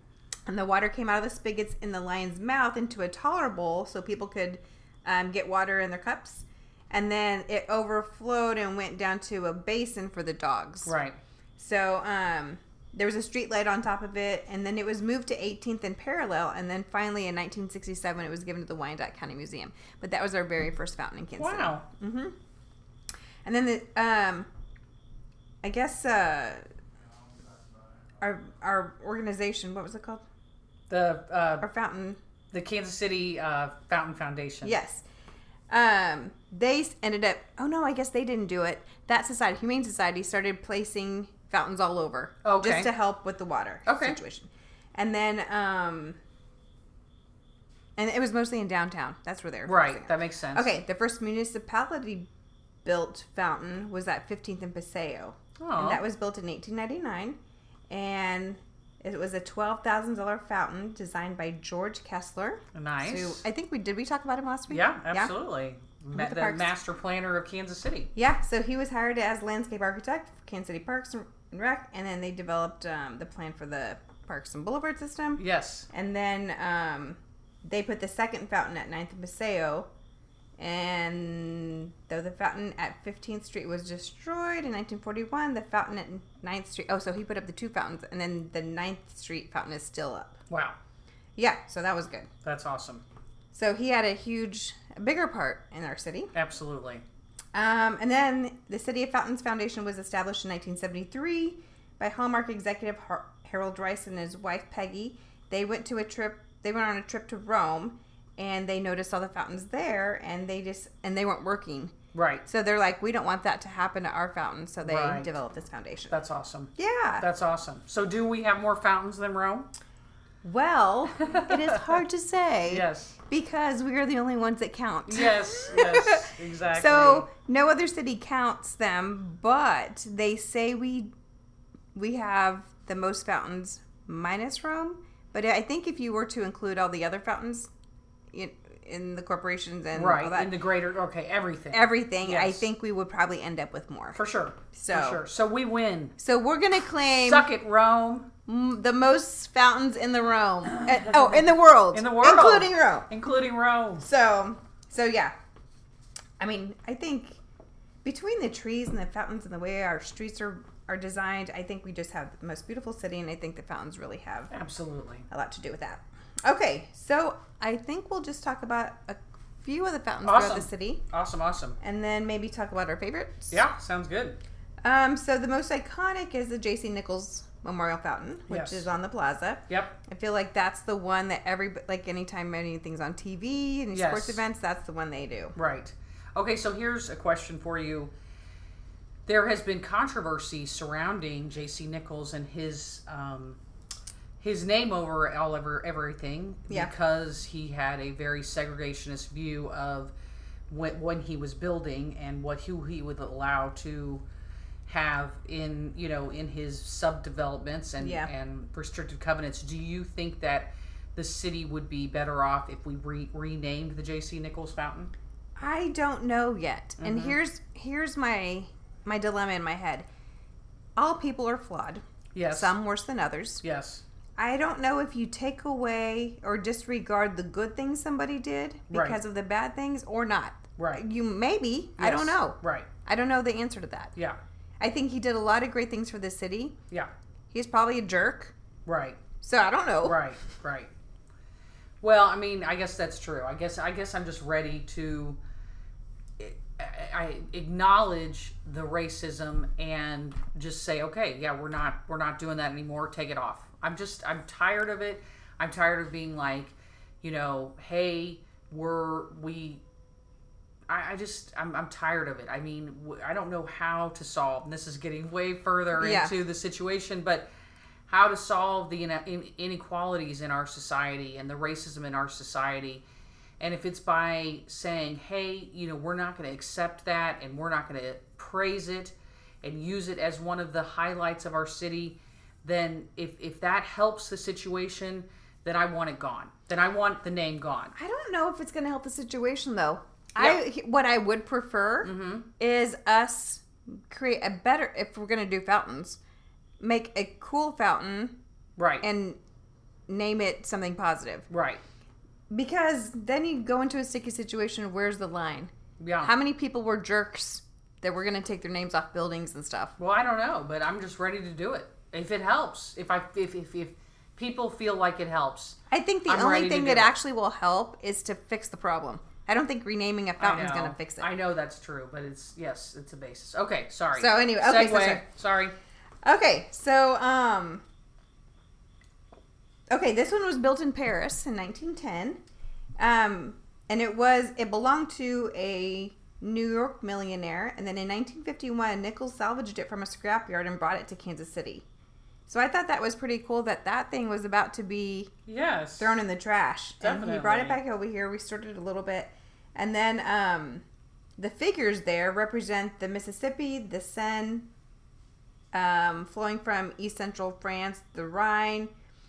And the water came out of the spigots in the lion's mouth into a taller bowl so people could um, get water in their cups. And then it overflowed and went down to a basin for the dogs. Right. So um, there was a street light on top of it, and then it was moved to 18th and Parallel, and then finally in 1967 it was given to the Wyandotte County Museum. But that was our very first fountain in Kansas. City. Wow. And then the um, I guess uh, our our organization, what was it called? The uh, Our fountain. the Kansas City uh, Fountain Foundation. Yes. Um, they s- ended up. Oh no, I guess they didn't do it. That society, Humane Society, started placing fountains all over, Okay. just to help with the water Okay. situation. And then, um, and it was mostly in downtown. That's where they were. Right. focusing That makes sense. on. Okay, the first municipality built fountain was at 15th and Paseo, Oh. and that was built in 1899, and it was a $12,000 fountain designed by George Kessler. nice. So I think we did we talk about him last week. yeah. Absolutely. Ma- With the the parks. master planner of Kansas City. Yeah, so he was hired as landscape architect for Kansas City Parks and Rec, and then they developed um, the plan for the Parks and Boulevard system. Yes. And then um, they put the second fountain at 9th and Paseo. And though the fountain at 15th Street was destroyed in 1941, the fountain at 9th Street. Oh, so he put up the two fountains, and then the 9th Street fountain is still up. Wow. Yeah, so that was good. That's awesome. So he had a huge, a bigger part in our city. Absolutely. Um, and then the City of Fountains Foundation was established in 1973 by Hallmark executive Har- Harold Rice and his wife Peggy. They went to a trip. They went on a trip to Rome, and they noticed all the fountains there, and they just and they weren't working. Right. So they're like, we don't want that to happen to our fountain. So they Right. developed this foundation. That's awesome. yeah. That's awesome. So do we have more fountains than Rome? well, it is hard to say Yes. because we are the only ones that count. Yes. Yes. Exactly. So no other city counts them, but they say we we have the most fountains minus Rome. But I think if you were to include all the other fountains in, in the corporations and all right that, in the greater okay everything everything, I Yes. think we would probably end up with more. for sure. So- for sure. So we win. So we're gonna claim Suck it, Rome, m- the most fountains in the Rome, uh, oh, in the world, In the world. including Rome. including Rome. So, so yeah. I mean, I think between the trees and the fountains and the way our streets are are designed, I think we just have the most beautiful city, and I think the fountains really have Absolutely. a lot to do with that. Okay, so I think we'll just talk about a few of the fountains throughout Awesome. the city, Awesome. Awesome. and then maybe talk about our favorites. Yeah. Sounds good. Um. So the most iconic is the J.C. Nichols Memorial Fountain, which Yes. is on the plaza. Yep. I feel like that's the one that every like anytime anything's on TV and Yes. sports events, that's the one they do. Right. Okay. So here's a question for you. There has been controversy surrounding J.C. Nichols and his um, his name over all over everything Yeah. because he had a very segregationist view of when, when he was building and what who he would allow to have in you know in his subdevelopments and Yeah. and restricted covenants. Do you think that the city would be better off if we re- renamed the J.C. Nichols Fountain? I don't know yet. And Mm-hmm. here's here's my my dilemma in my head. All people are flawed. Yes. Some worse than others. Yes. I don't know if you take away or disregard the good things somebody did Right. because of the bad things or not. Right. You maybe. I don't Yes. know. Right. I don't know the answer to that. Yeah. I think he did a lot of great things for the city. Yeah. He's probably a jerk. Right. So I don't know. Right. Right. Well, I mean, I guess that's true. I guess I guess I'm just ready to eh, I I acknowledge the racism and just say, okay, yeah, we're not we're not doing that anymore. Take it off. I'm just I'm tired of it. I'm tired of being like, you know, hey, we're we. I, I just I'm, I'm tired of it. I mean, w- I don't know how to solve. And this is getting way further Yeah. into the situation, but how to solve the ine- in- inequalities in our society and the racism in our society And if it's by saying, hey, you know, we're not going to accept that and we're not going to praise it and use it as one of the highlights of our city, then if, if that helps the situation, then I want it gone. Then I want the name gone. I don't know if it's going to help the situation though. Yeah. Mm-hmm. I what I would prefer is us create a better if we're going to do fountains, make a cool fountain Right. and name it something positive right. because then you go into a sticky situation. Where's the line? Yeah. How many people were jerks that were going to take their names off buildings and stuff? Well, I don't know, but I'm just ready to do it. If it helps, if I if if, if people feel like it helps, I think the I'm ready only to thing do that it. actually will help is to fix the problem. I don't think renaming a I fountain's know. going to fix it. I know that's true, but it's yes, it's a basis. Okay, sorry. So anyway, okay, so Segue. sorry. sorry. Okay, so um Okay, this one was built in Paris in 1910. Um and it was it belonged to a New York millionaire and then in 1951 Nichols salvaged it from a scrapyard and brought it to Kansas City. So I thought that was pretty cool that that thing was about to be Yes. thrown in the trash. And he brought it Definitely. back over here. We sorted it a little bit. And then um, the figures there represent the Mississippi, the Seine, um, flowing from east central France, the Rhine,